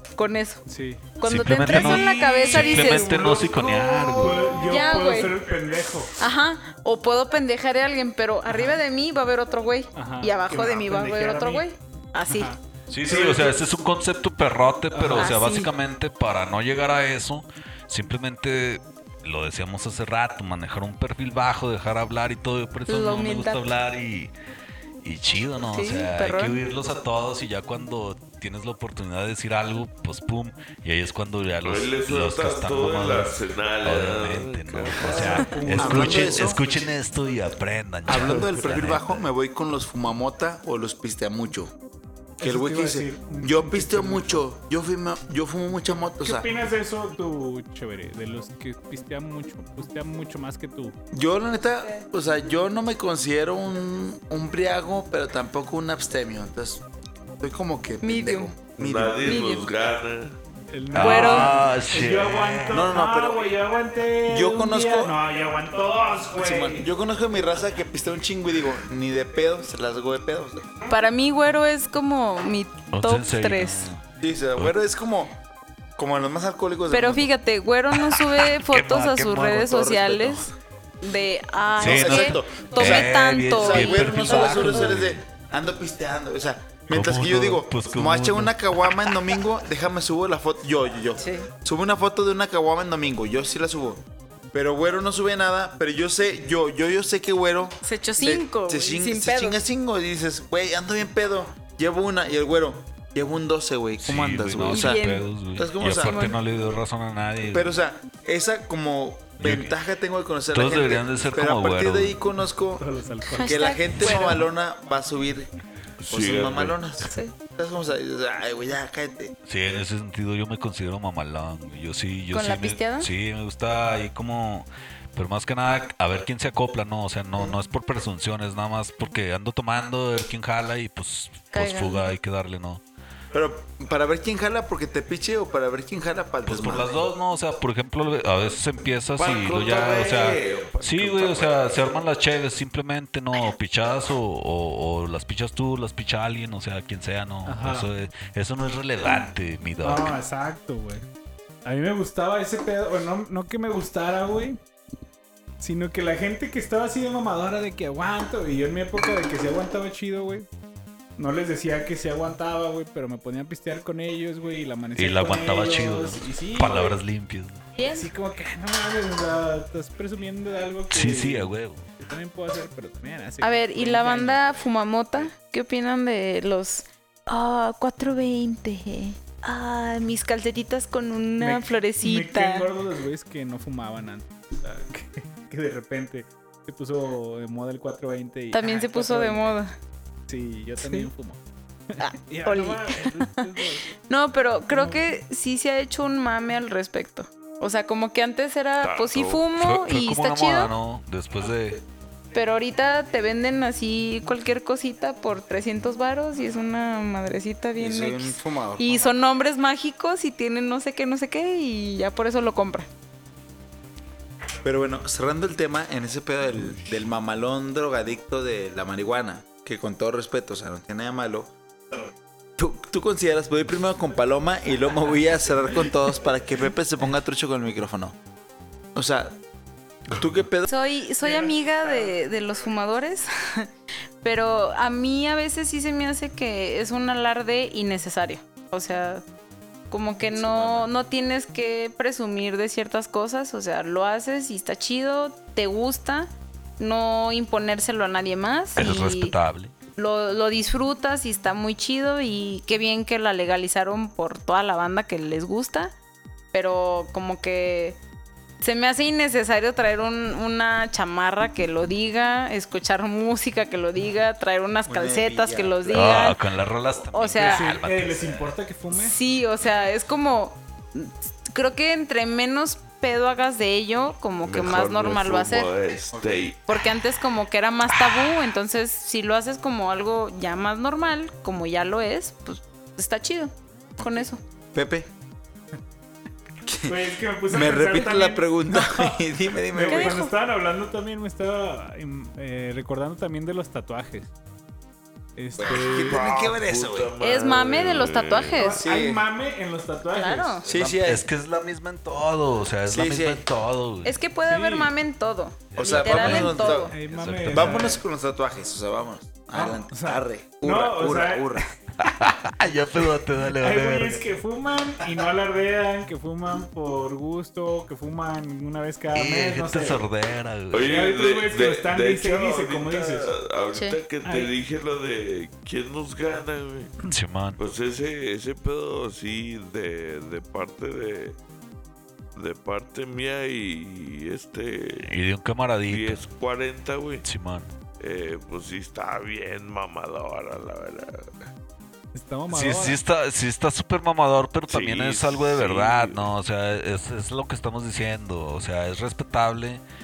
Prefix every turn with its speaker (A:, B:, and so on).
A: Con eso.
B: sí.
A: Cuando te
C: Simplemente
A: entra eso
C: no-
A: en la cabeza dices,
C: Simplemente no siconear, güey.
B: Puedo- Yo
A: Ya,
B: puedo
A: güey.
B: ser el pendejo.
A: ajá, o puedo pendejar a alguien, pero arriba de mí va a haber otro güey
B: Ajá,
A: y abajo
B: que
A: de
B: me
A: mí
B: va a
A: va a haber
B: pendejear a
A: otro
B: mí.
A: güey. Así.
B: Ajá.
C: Sí, sí, o sea, ese es un concepto perrote, pero o
A: Ajá,
C: sea,
A: sí.
C: básicamente para no llegar a eso, simplemente lo decíamos hace rato, manejar un perfil bajo, dejar hablar y todo, yo por eso
A: La
C: no me gusta
A: humildad.
C: hablar y, y chido, ¿no? o
A: Sí,
C: sea, hay que
A: perrón.
C: huirlos a todos y ya cuando tienes la oportunidad de decir algo, pues pum, y ahí es cuando ya los,
D: Ahí les
C: los que
D: sueltas
C: están
D: todo el
C: mamados,
D: arsenal.
C: Obviamente, ¿no? O sea,
E: Hablando de
C: escuchen,
E: eso-
C: escuchen esto y aprendan. chavos,
E: Hablando del
C: la
E: perfil
C: neta.
E: bajo, me voy con los fumamota o los pistea mucho. Que el
B: Eso
E: güey
B: te
E: que
B: iba a
E: dice,
B: decir.
E: yo pisteo mucho, yo fumo, yo fumo mucha moto. O
B: ¿Qué
E: sea,
B: opinas de eso, tú, chévere? De los que pistean mucho, pistean mucho más que tú.
E: yo la neta, o sea, yo no me considero un, un briago, pero tampoco un abstemio. Entonces, estoy como que
A: Medium.
E: pendejo. Medium.
D: ¿eh? Nadie
A: Medium.
D: nos gana.
B: El
C: Ah,
A: Bueno.
C: shit.
B: Yo aguanto.
E: No, no, no,
B: ah,
E: pero-
B: güey, yo aguanté.
E: Yo
B: un
E: conozco-
B: día. No, yo aguanto dos, güey.
E: Simón, yo conozco a mi raza que pistea un chingo y digo, ni de pedo, se las hago de pedo. o sea.
A: Para mí güero es como mi
C: Un
A: top
C: sensei,
A: 3.
C: ¿no?
E: Sí, o sea, güero es como, como los más alcohólicos del
A: Pero
E: mundo.
A: fíjate, güero no sube fotos
C: mal,
A: a
C: qué
A: sus
C: mal, con
A: redes
E: todo
A: sociales de ah,
C: Sí,
A: es
C: no,
A: que
E: exacto.
C: Eh,
A: tomé
C: bien,
E: O
A: tanto.
E: sea,
C: bien
A: y-
E: güey, no
C: perfil
E: solo
C: bajo,
E: solo eres
C: güey.
E: de ando pisteando. O sea, mientras
C: ¿Cómo
E: que yo
C: no?
E: digo,
C: Pues, ¿cómo
E: me voy a echar
C: no?
E: una caguama en domingo, déjame subo la foto. Yo, yo, yo.
A: Sí.
E: Subo una foto de una caguama en domingo, yo sí la subo. Pero güero no sube nada, pero yo sé, yo, yo, yo sé que güero.
A: Se echó
E: se-
A: cinco,
E: Se,
A: güey,
E: chin-
A: sin
E: se
A: pedo.
E: chinga cinco y dices, güey, ando bien pedo. Llevo una, y el güero, llevo un 12, güey. ¿Cómo
C: Sí,
E: andas,
C: güey,
E: güey?
C: no,
E: O
C: sin
E: sea,
A: bien.
C: pedos, güey.
E: ¿Estás como
C: y
E: o sea,
C: aparte
A: Simón?
C: no le dio razón a nadie.
E: pero,
C: güey.
E: o sea, esa como ventaja tengo de conocer a la
C: Todos
E: gente.
C: deberían de ser
E: pero
C: como
E: a partir
C: Güero,
E: de ahí
C: güey.
E: conozco
B: Todos los alcohol.
E: que la
A: Hashtag
E: gente
A: fuera.
E: mamalona va a subir pues, sus
D: Síganme.
E: mamalonas.
A: Sí.
E: ¿Sabes cómo se dice? Ay, güey, ya cállate.
C: Sí, en ese sentido yo me considero mamalón. güey. Yo sí, yo
A: ¿Con
C: sí.
A: la
C: me-
A: pisteada?
C: sí, me gusta ahí como. Pero más que nada, a ver quién se acopla, ¿no? O sea, no, no es por presunciones, nada más porque ando tomando, a ver quién jala y pues, pues
A: Caigan.
C: fuga hay que darle, ¿no?
E: Pero para ver quién jala porque te piche o para ver quién jala para el
C: Pues por
E: desmadre?
C: las dos, ¿no? O sea, por ejemplo, a veces empiezas
D: Para
C: y luego ya, o sea,
D: cotorreo, para
C: sí, güey, o sea,
D: cotorreo.
C: se arman las cheves, simplemente, no, pichadas o, o- o las pichas tú, las picha alguien, o sea, quien sea, no,
B: Ajá.
C: eso, es- eso no es relevante, mi dog.
B: No, exacto, güey. A mí me gustaba ese pedo, o no, no que me gustara, güey. Sino que la gente que estaba así de mamadora de que aguanto, y yo en mi época de que se aguantaba chido, güey. No les decía que se aguantaba, güey, pero me ponía a pistear con ellos, güey, y la amanecía
C: y la
B: con
C: aguantaba
B: ellos,
C: chido, ¿no?
B: y sí,
C: palabras limpias. ¿no?
B: güey, Así como que, "Ah, no mames, o sea, estás presumiendo de algo que
C: Sí, sí, a huevo.
B: yo también puedo hacer, pero también hace
A: A ver, ¿y la
B: 20 años.
A: banda Fumamota? ¿Qué opinan de los... Ah, 420. Ah, mis calcetitas con una
B: Me- Me
A: florecita.
B: caen gordos los güeyes que no fumaban antes. o sea, Que, que de repente se puso de moda el 420. Y,
A: También
B: ah,
A: se puso de
B: 420.
A: moda.
B: Sí, yo también fumo.
A: Ah,
B: Y, ah,
A: Oli.
B: no mames,
A: No, pero creo
B: No.
A: que sí se ha hecho un mame al respecto. O sea, como que antes era, pues sí
D: Tanto.
A: fumo
C: Fue- fue
A: y
C: como
A: está
C: una
A: chido,
C: moda, ¿no? Después de...
A: pero ahorita te venden así cualquier cosita por 300 varos y es una madrecita bien
F: Y soy un
A: X.
F: fumador.
A: Y son nombres mágicos y tienen no sé qué, no sé qué y ya por eso lo compra.
E: Pero bueno, cerrando el tema en ese pedo del, del mamalón drogadicto de la marihuana, que con todo respeto, o sea, no tiene nada malo. ¿Tú, tú consideras, voy primero con Paloma y luego me voy a cerrar con todos para que Pepe se ponga trucho con el micrófono. O sea, ¿tú qué pedo?
A: Soy, soy amiga de, de los fumadores, pero a mí a veces sí se me hace que es un alarde innecesario. O sea, como que no, no tienes que presumir de ciertas cosas. O sea, lo haces y está chido, te gusta, no imponérselo a nadie más.
C: Es
A: y
C: respetable.
A: Lo, lo disfrutas y está muy chido y qué bien que la legalizaron por toda la banda que les gusta, pero como que se me hace innecesario traer un- una chamarra que lo diga, escuchar música que lo diga, traer unas
E: Una
A: calcetas
E: hebilla,
A: que los
C: Ah,
A: digan.
C: con las rolas también.
A: O sea,
C: güey,
B: güey.
C: cálmate.
B: Eh, ¿Les importa que fume?
A: Sí, o sea, es como. Creo que entre menos pedo hagas de ello, como que más
D: Mejor me
A: normal va a ser.
D: fumo este y-
A: Porque antes como que era más tabú, entonces si lo haces como algo ya más normal, como ya lo es, pues está chido con eso.
E: Pepe,
B: Güey, es que me puse a
E: me
B: pensar
E: repite
B: también-
E: la pregunta. güey. dime,
B: Güey,
E: dime,
A: ¿Qué
E: güey.
A: dijo?
B: Cuando estaban hablando también me estaba em, eh, recordando también de los tatuajes. Este,
E: ¿Qué tiene que ver eso, güey?
D: Puta
A: Es mame de los tatuajes.
E: Sí.
B: Hay mame en los tatuajes.
A: Claro.
E: Sí, sí,
C: Es que es la misma en todo, o sea, es la
E: Sí,
C: misma
E: sí.
C: en todo. güey.
A: Es que puede
B: Sí.
A: haber mame en todo.
E: O sea,
A: literal
E: vámonos
A: en
E: con
A: todo.
E: todo.
B: Hay mame-
C: Exacto.
E: Vámonos con los tatuajes, o sea, vámonos. Adelante,
B: Ah, o sea,
E: arre,
B: no,
E: hurra,
B: o
E: hurra,
B: sea,
E: hurra.
C: Ah, ya te dale,
B: Hay
C: dale.
B: güeyes que fuman y no alardean, que fuman por gusto, que fuman una vez cada mes, no
C: gente
B: sé.
C: sordera, güey.
B: Y hay
D: Oye,
B: otros
D: de,
B: güeyes que
D: de-
B: lo están
D: de
B: dice y
D: hecho,
B: dice, como
D: ahorita-
B: dices.
D: Ahorita
A: Sí.
D: que te
B: Ay.
D: dije lo de quién nos gana, güey.
C: Simón.
D: Pues ese, ese pedo sí de, de parte de de parte mía y este
C: Y de un camaradito.
D: 1040, güey.
C: Simón.
D: Eh, pues sí está bien mamadora, la verdad.
B: Está mamador.
C: Sí, sí está, sí está súper mamador, pero
D: Sí,
C: también es algo de
D: sí.
C: verdad, ¿no? O sea, es, es lo que estamos diciendo. O sea, es respetable.